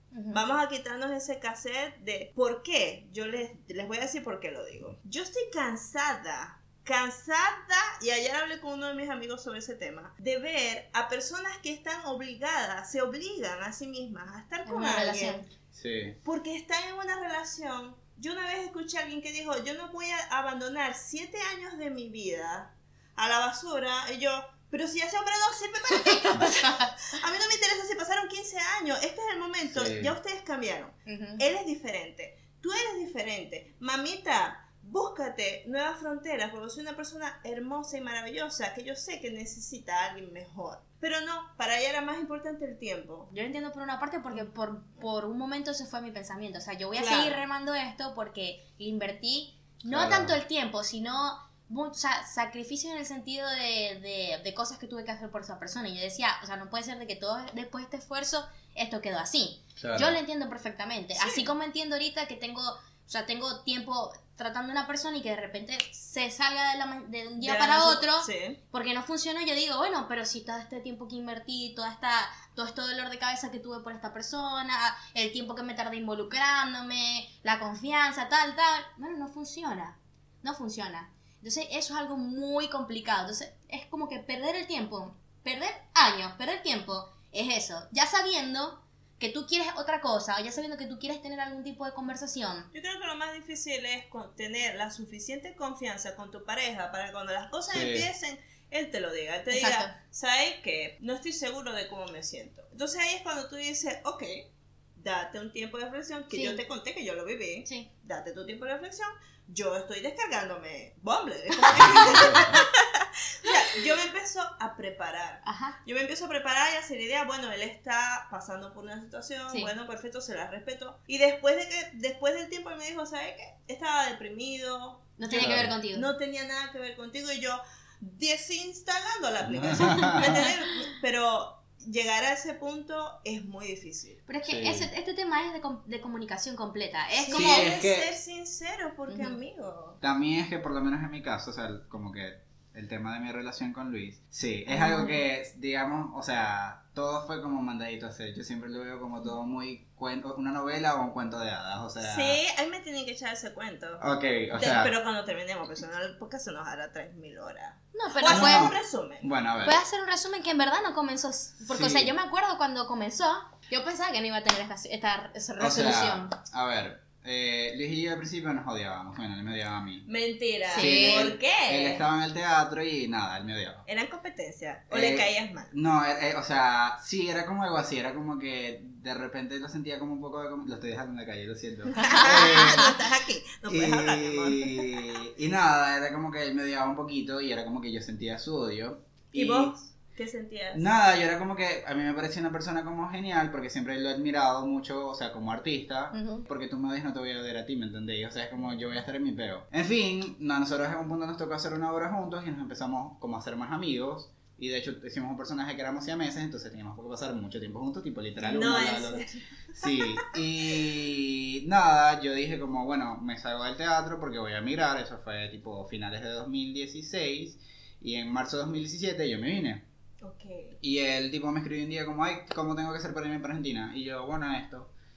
Vamos a quitarnos ese cassette de por qué. Yo les, les voy a decir por qué lo digo. Yo estoy cansada, cansada, y ayer hablé con uno de mis amigos sobre ese tema, de ver a personas que están obligadas, se obligan a sí mismas a estar con una alguien relación. Sí. porque están en una relación. Yo una vez escuché a alguien que dijo, yo no voy a abandonar siete años de mi vida a la basura. Y yo, pero si ese hombre no sirve para ti. O sea, a mí no me interesa si pasaron 15 años. Este es el momento. Sí. Ya ustedes cambiaron. Él es diferente. Tú eres diferente. Mamita, búscate nuevas fronteras porque soy una persona hermosa y maravillosa que yo sé que necesita a alguien mejor. Pero no, para ella era más importante el tiempo. Yo lo entiendo por una parte porque por, por un momento ese fue mi pensamiento. O sea, yo voy a Claro. seguir remando esto porque le invertí no Claro. tanto el tiempo, sino mu- sa- sacrificio en el sentido de, de, de cosas que tuve que hacer por esa persona. Y yo decía, o sea, no puede ser de que todo después de este esfuerzo esto quedó así. Claro. Yo lo entiendo perfectamente. Sí. Así como entiendo ahorita que tengo, o sea, tengo tiempo tratando a una persona y que de repente se salga de, la de un día para no- otro Sí. porque no funcionó, yo digo, bueno, pero si todo este tiempo que invertí, toda esta, todo este dolor de cabeza que tuve por esta persona, el tiempo que me tardé involucrándome, la confianza, tal, tal, bueno, no funciona, no funciona. Entonces eso es algo muy complicado, entonces es como que perder el tiempo, perder años, perder tiempo, es eso, ya sabiendo que tú quieres otra cosa, o ya sabiendo que tú quieres tener algún tipo de conversación. Yo creo que lo más difícil es con- tener la suficiente confianza con tu pareja para que cuando las cosas Sí. empiecen, él te lo diga. Él te Exacto. diga, ¿sabes qué? No estoy seguro de cómo me siento. Entonces ahí es cuando tú dices, ok, date un tiempo de reflexión, que Sí. yo te conté que yo lo viví. Sí. Date tu tiempo de reflexión. Yo estoy descargándome Bumble. es como que- o sea, yo me empiezo a preparar. Ajá. Yo me empiezo a preparar y a hacer la idea, bueno, él está pasando por una situación, Sí. bueno, perfecto, se la respeto. Y después de que después del tiempo él me dijo, ¿sabes qué? Estaba deprimido, No tiene Claro. que ver contigo. no tenía nada que ver contigo y yo desinstalando la aplicación. Pero llegar a ese punto es muy difícil. Pero es que Sí. ese- este tema es de, com- de comunicación completa. Es Sí, como... es que ser sincero, porque amigo. También es que por lo menos en mi caso, o sea, como que el tema de mi relación con Luis, sí, es algo que, digamos, o sea, todo fue como mandadito a hacer. Yo siempre lo veo como todo muy cuento, una novela o un cuento de hadas, o sea. Sí, ahí me tienen que echar ese cuento. Ok, o sea. pero cuando terminemos, porque se nos hará 3.000 horas. No, O pero hacer fue... un resumen. Bueno, a ver. Puede hacer un resumen que en verdad no comenzó. Porque, o Sí. sea, yo me acuerdo cuando comenzó, yo pensaba que no iba a tener esta, esta esa O resolución. sea, a ver, eh, Luis y yo al principio nos odiábamos. Bueno, él me odiaba a mí. Mentira. Sí. ¿Por Él qué? estaba en el teatro y nada, él me odiaba. ¿Eran competencia? ¿O Eh, le caías mal? No, eh, eh, o sea, sí, era como algo así, era como que de repente lo sentía como un poco de... Lo estoy dejando en la calle, lo siento. Eh, no estás aquí. No puedes hablar, mi amor. y, y nada, era como que él me odiaba un poquito y era como que yo sentía su odio. ¿Y vos? ¿Qué sentías? Nada, yo era como que a mí me parecía una persona como genial porque siempre lo he admirado mucho, o sea, como artista. Porque tú me odias, no te voy a odiar a ti, ¿me entendéis? O sea, es como yo voy a estar en mi peo. En fin, no, nosotros en un punto nos tocó hacer una obra juntos y nos empezamos como a ser más amigos. Y de hecho hicimos un personaje que éramos siameses, entonces teníamos que pasar mucho tiempo juntos, tipo literal. No, otro. serio. Sí, y nada, yo dije como, bueno, me salgo del teatro porque voy a emigrar, eso fue tipo finales de 2016 y en marzo de 2017 yo me vine. Ok. Y el tipo me escribió un día como, ay, ¿cómo tengo que hacer para irme para Argentina? Y yo, bueno, esto.